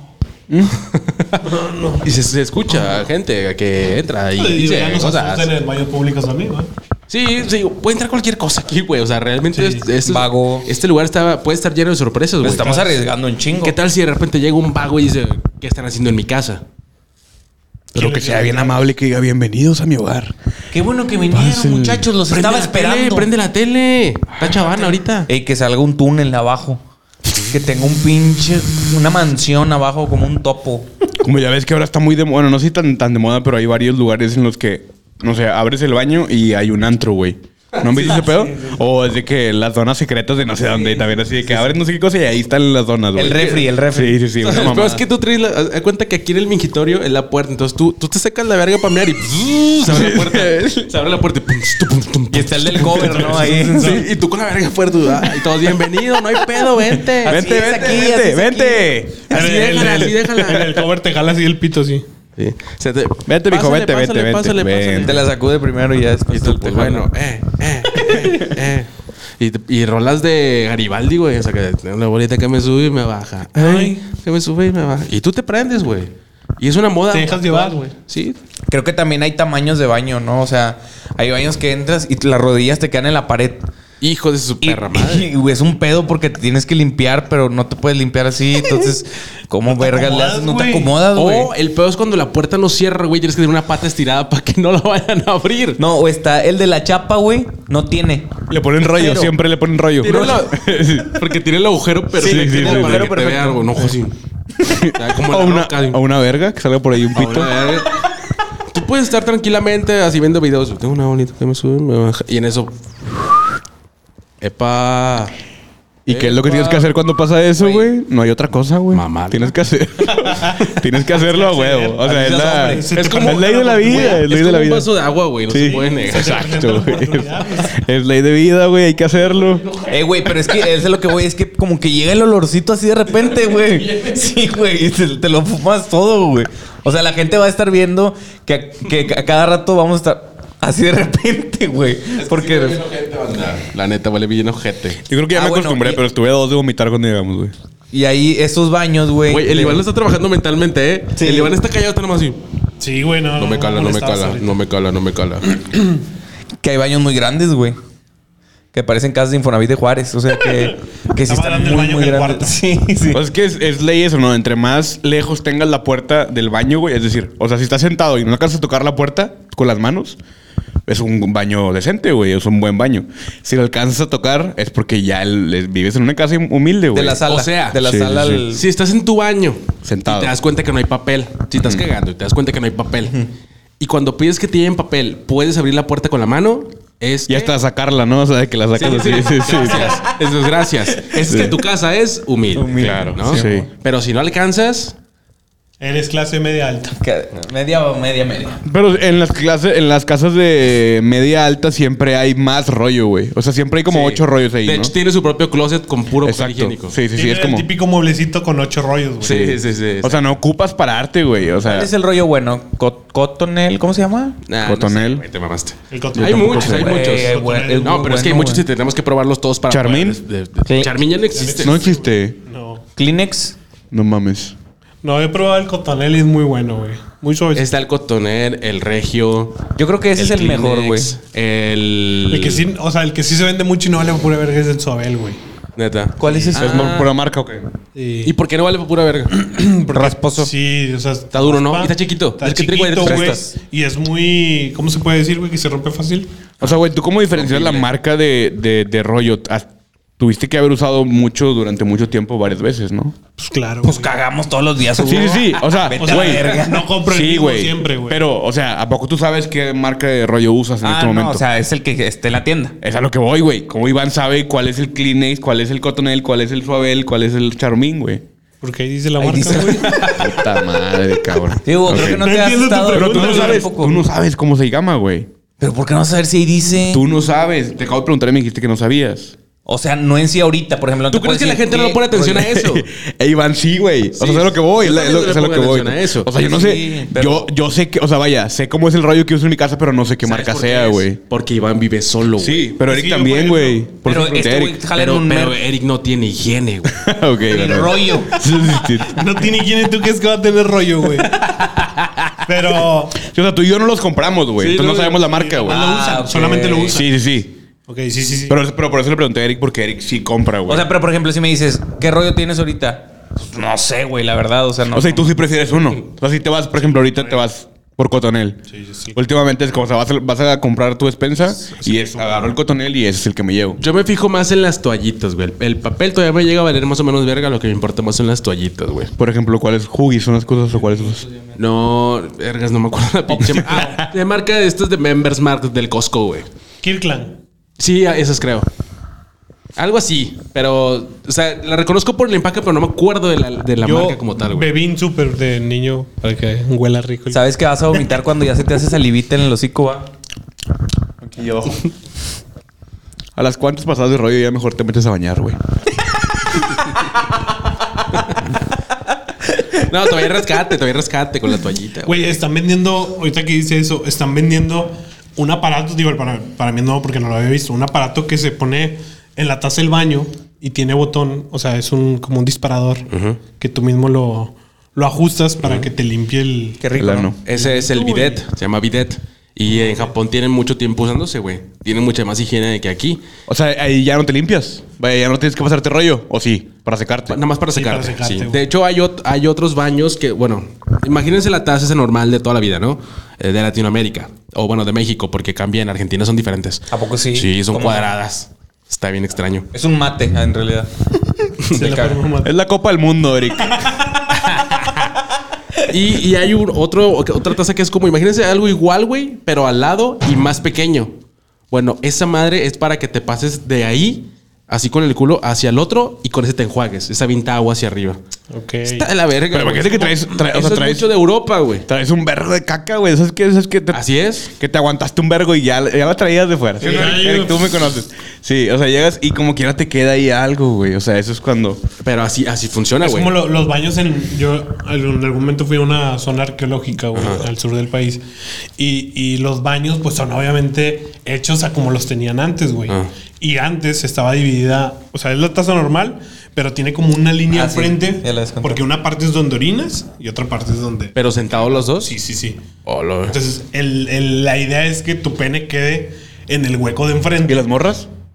Y se, se escucha a gente que entra y Y Ah, digo, ya dice nos cosas. asustan en el baño público también, ¿eh? Sí, sí, puede entrar cualquier cosa aquí, güey. O sea, realmente Sí. es- es- Vago. este lugar está, puede estar lleno de sorpresas, Nos güey. estamos arriesgando un chingo. ¿Qué tal si de repente llega un vago y dice, ¿qué están haciendo en mi casa? Pero que sea bien amable y que diga bienvenidos a mi hogar. Qué bueno que vinieron, Pásenle. muchachos. Los Prende estaba la tele, esperando. prende la tele. Está chavana ahorita. Ey, que salga un túnel abajo. Que tenga un pinche. Una mansión abajo como un topo. Como ya ves que ahora está muy de moda, bueno, no sé si tan, tan de moda, pero hay varios lugares en los que, no sé, abres el baño y hay un antro, güey. ¿No han visto ese pedo? O es de que las donas secretas de no sé dónde, también así de que abres no sé qué cosa y ahí están las donas, güey. El refri, el refri. Sí, sí, sí. una El peor mamada. es que tú traes la, haz de cuenta que aquí en el mingitorio es la puerta. Entonces tú, tú te sacas la verga para mear y ¡zzz! se abre la puerta. Se abre la puerta y, pum, tum, pum, tum, Y está el del cover, ¿no? Ahí. Sí, y tú con la verga fuerte. ah, Y todos bienvenido, no hay pedo, vente. Así Vente, es vente, aquí, así vente, es vente. Así En el- déjala, en el- así déjala. En el cover te jala así el pito, sí. Sí. Se te- Vente, mijo, pásale, vente, pásale, vente, pásale, vente, pásale. Te la sacude primero y ya Y después tú, tú pues, te bueno, bueno. eh, eh, eh, eh. Y, te- y rolas de Garibaldi, güey. O sea, que una bolita que me sube y me baja. Ay, que me sube y me baja. Y tú te prendes, güey. Y es una moda. Te dejas llevar, güey. Sí. Creo que también hay tamaños de baño, ¿no? O sea, hay baños que entras y las rodillas te quedan en la pared. Hijo de su Y, perra madre. y, güey, es un pedo porque te tienes que limpiar, pero no te puedes limpiar así. Entonces, ¿cómo vergas le haces? acomodas, No te güey. acomodas, güey. eh, O el peor es cuando la puerta no cierra, güey. Tienes que tener una pata estirada para que no la vayan a abrir. No, o está el de la chapa, güey. No tiene. Le ponen rollo, Pero- siempre le ponen rollo. Tiene la- porque tiene el agujero perfecto. tiene sí, sí, para agujero que te vea algo. No, ojo así. O sea, como O la una, roca, así. o una verga, que salga por ahí un A una pito. verga. Tú puedes estar tranquilamente así viendo videos. Tengo una bonita que me sube, me baja. Y en eso. Epa. ¿Y qué es lo que tienes que hacer cuando pasa eso, güey? No hay otra cosa, güey. Mamarla. Tienes que hacer. tienes que hacerlo a huevo. O sea, es la, Se te es prende como- es ley de la vida. Es es ley de como la un vida. vaso de agua, güey. No Sí. se puede negar. Exacto, Se te güey. prende la oportunidad, Es ley de vida, güey. Hay que hacerlo. Eh, güey, pero es que eso es lo que voy, es que como que llega el olorcito así de repente, güey. Sí, güey, y te, te lo fumas todo, güey. O sea, la gente va a estar viendo que, a- que a cada rato vamos a estar así de repente, güey. Porque La neta, vale bien ojete. Yo creo que ya Ah, me bueno, acostumbré, y- pero estuve a dos de vomitar cuando llegamos, güey. y ahí esos baños, güey. Güey, el de- Iván está trabajando mentalmente, ¿eh? Sí. El Iván está callado, está nomás así. Sí, güey, no. No me cala, no me molestabas cala, ahorita. no me cala, no me cala. que hay baños muy grandes, güey. Que parecen casas de Infonavit de Juárez, o sea que que sí Está más están grande el muy baño muy que el grandes. Sí, sí. Pues es que es, es ley eso, ¿no? Entre más lejos tengas la puerta del baño, güey. Es decir, o sea, si estás sentado y no alcanzas a tocar la puerta con las manos, es un baño decente, güey. Es un buen baño. Si lo alcanzas a tocar, es porque ya el- vives en una casa humilde, güey. De la sala, O sea, de la sí, sala sí, sí. al Si estás en tu baño Sentado. y te das cuenta que no hay papel, si estás cagando y te das cuenta que no hay papel, y cuando pides que te lleven papel, puedes abrir la puerta con la mano, es Y que- hasta sacarla, ¿no? O sea, que la sacas Sí, así. sí, Sí, sí, sí. gracias. Eso es gracias. Es que tu casa es humilde. Humilde. Claro, ¿no? Sí. Sí. Pero si no alcanzas, Eres clase media alta. que- media media media. Pero en las clases, en las casas de media alta siempre hay más rollo, güey. O sea, siempre hay como sí. ocho rollos ahí, De ¿no? hecho, tiene su propio closet con puro papel Exacto. higiénico. Sí, sí, sí. Tiene Es como. El típico mueblecito con ocho rollos, sí, güey. sí. sí. O sea, no ocupas pararte, güey. O sea. ¿Cuál es el rollo bueno? Co- Cotonel, ¿cómo se llama? Nah, Cotonel. sé, güey, te mamaste. El cotón. Hay muchos, sé, hay güey. muchos. Eh, güey, Cotonel. es No, muy pero es que hay bueno, muchos y güey. tenemos que probarlos todos para. ¿Charmín? poder- de- de- Sí. Charmín ya no existe. No existe. No. Kleenex. No mames. No, he probado el cotonel y es muy bueno, güey. Muy suave. Está el cotonel, el regio. Yo creo que ese es el Kleenex, mejor, güey. El. El que sí, o sea, el que sí se vende mucho y no vale pura verga es el suabel, güey. Neta. ¿Cuál es ese? ¿Es por pura marca o qué? ¿Y Y por qué no vale para pura verga? Rasposo. sí, o sea, está duro, ¿no? Y está chiquito. Está Es que tiene chiquito, cuadritos. güey. Prestas. Y es muy, ¿cómo se puede decir, güey? Que se rompe fácil. O sea, güey, ¿tú cómo diferencias la marca de, de, de rollo? Ah, Tuviste que haber usado mucho durante mucho tiempo varias veces, ¿no? Pues claro. Pues güey. cagamos todos los días. Sí, sí, sí. O sea, Vete O sea, güey. verga. no compro el Sí, mismo güey. siempre, güey. Pero, o sea, ¿a poco tú sabes qué marca de rollo usas en Ah, este no, momento? o sea, es el que esté en la tienda. Es a lo que voy, güey. Como Iván sabe cuál es el Kleenex, cuál es el Cotonel, cuál es el Suabel, cuál es el Charmín, güey. Porque ahí dice la Ahí marca, dice la- güey. Puta madre, cabrón. Digo, Ok. creo que no, No te has entiendo tu estado... Pero tú no Pregúntale sabes, tampoco. tú no sabes cómo se llama, güey. Pero ¿por qué no vas a saber si ahí dice? Tú no sabes. Te acabo de preguntar y me dijiste que no sabías. O sea, no en sí ahorita, por ejemplo. no ¿Tú te crees puedes que la decir, gente no "Eh, pone atención a oye, eso? E Iván sí, güey. O sea, Sí. sé lo que voy. Yo la- también lo- no le sé lo pongo que voy. atención a eso. O sea, yo no Sí, sé. pero- Yo, yo sé que, o sea, vaya, sé cómo es el rollo que uso en mi casa, pero no sé qué ¿Sabes marca por qué sea, es? güey. Porque Iván vive solo, güey. Sí, pero Eric Sí, yo, también, por güey. ejemplo. Por Pero ejemplo, este güey Eric. jala en Pero, un pero mer- Eric no tiene higiene, güey. Ok, el bueno. rollo. Sí, sí, sí. No tiene quién y tú que es que va a tener rollo, güey. Pero. Sí, O sea, tú y yo no los compramos, güey. Sí, Entonces no, no, sabemos la marca, Nomás güey. lo Ah, usan, ok. solamente lo usan. Sí, sí, sí. Ok, sí, sí, sí. Pero, pero por eso le pregunté a Eric, porque Eric sí compra, güey. O sea, pero por ejemplo, si me dices, ¿qué rollo tienes ahorita? Pues, No sé, güey, la verdad. O sea, no. O sea, y tú sí prefieres uno. O sea, si te vas, por ejemplo, ahorita te vas por cotonel. Sí, sí, sí. Últimamente es como, o sea, vas a, vas a comprar tu despensa y es, agarro el cotonel y ese es el que me llevo. Yo me fijo más en las toallitas, güey. El papel todavía me llega a valer más o menos verga. Lo que me importa más son las toallitas, güey. Por ejemplo, ¿cuáles jugis son las cosas o cuáles los...? No, vergas, no me acuerdo la pinche. Ah, de marca de estas de Members Mark del Costco, güey. Kirkland. Sí, a- esas creo. Algo así, pero, o sea, la reconozco por el empaque, pero no me acuerdo de la, de la Yo marca como tal, güey. Bebín súper de niño para que huela rico. el- Sabes que vas a vomitar cuando ya se te hace salivita en el hocico, va. A las cuantas pasadas de rollo ya mejor te metes a bañar, güey. No, todavía rescate, todavía rescate con la toallita. güey. Güey, están vendiendo, ahorita que dice eso, están vendiendo un aparato, digo, para, para mí no, porque no lo había visto, un aparato que se pone en la taza del baño y tiene botón, o sea, es un como un disparador que tú mismo lo, lo ajustas para que te limpie el... Qué rico. El ano. ¿no? Ese es el bidet, se llama bidet. Y en Japón tienen mucho tiempo usándose, güey. Tienen mucha más higiene que aquí. O sea, ahí ya no te limpias. Vaya, ya no tienes que pasarte rollo. ¿O sí? Para secarte. Nada más para Sí, secarte. para secarte, sí. güey. De hecho, hay, ot- hay otros baños que, bueno, imagínense la taza esa normal de toda la vida, ¿no? Eh, de Latinoamérica. O bueno, de México, porque cambia en Argentina, son diferentes. ¿A poco sí? Sí, son ¿Cómo? cuadradas. Está bien extraño. Es un mate, ah, en realidad. se la caga. forma más- Es la copa del mundo, Eric. Y, y hay un, otro, otra taza que es como, imagínense algo igual, güey, pero al lado y más pequeño. Bueno, esa madre es para que te pases de ahí, así con el culo, hacia el otro y con ese te enjuagues. Esa vinta agua hacia arriba. Ok. Está de la verga. Pero güey. imagínate que traes- traes- o Eso sea, traes- es mucho de Europa, güey. Traes un vergo de caca, güey. Esas que, esas que te... Así es. Que te aguantaste un vergo y ya, ya la traías de fuera. ¿sí o no, Sí, Eric? ya Eric, yo- tú me conoces. Sí, o sea, llegas y como quiera te queda ahí algo, güey. O sea, eso es cuando. Pero así, así funciona, Es güey. como lo- los baños en. Yo en algún momento fui a una zona arqueológica, güey, al sur del país. Y, y los baños, pues son obviamente hechos a como los tenían antes, güey. Ah. Y antes estaba dividida. O sea, es la taza normal, pero tiene como una línea Ah, al sí, frente. ya la desconté. porque una parte es donde orinas y otra parte es donde. Pero sentados los dos. Sí, sí, sí. Oh, lo- Entonces, el- el- la idea es que tu pene quede en el hueco de enfrente. ¿Y las morras?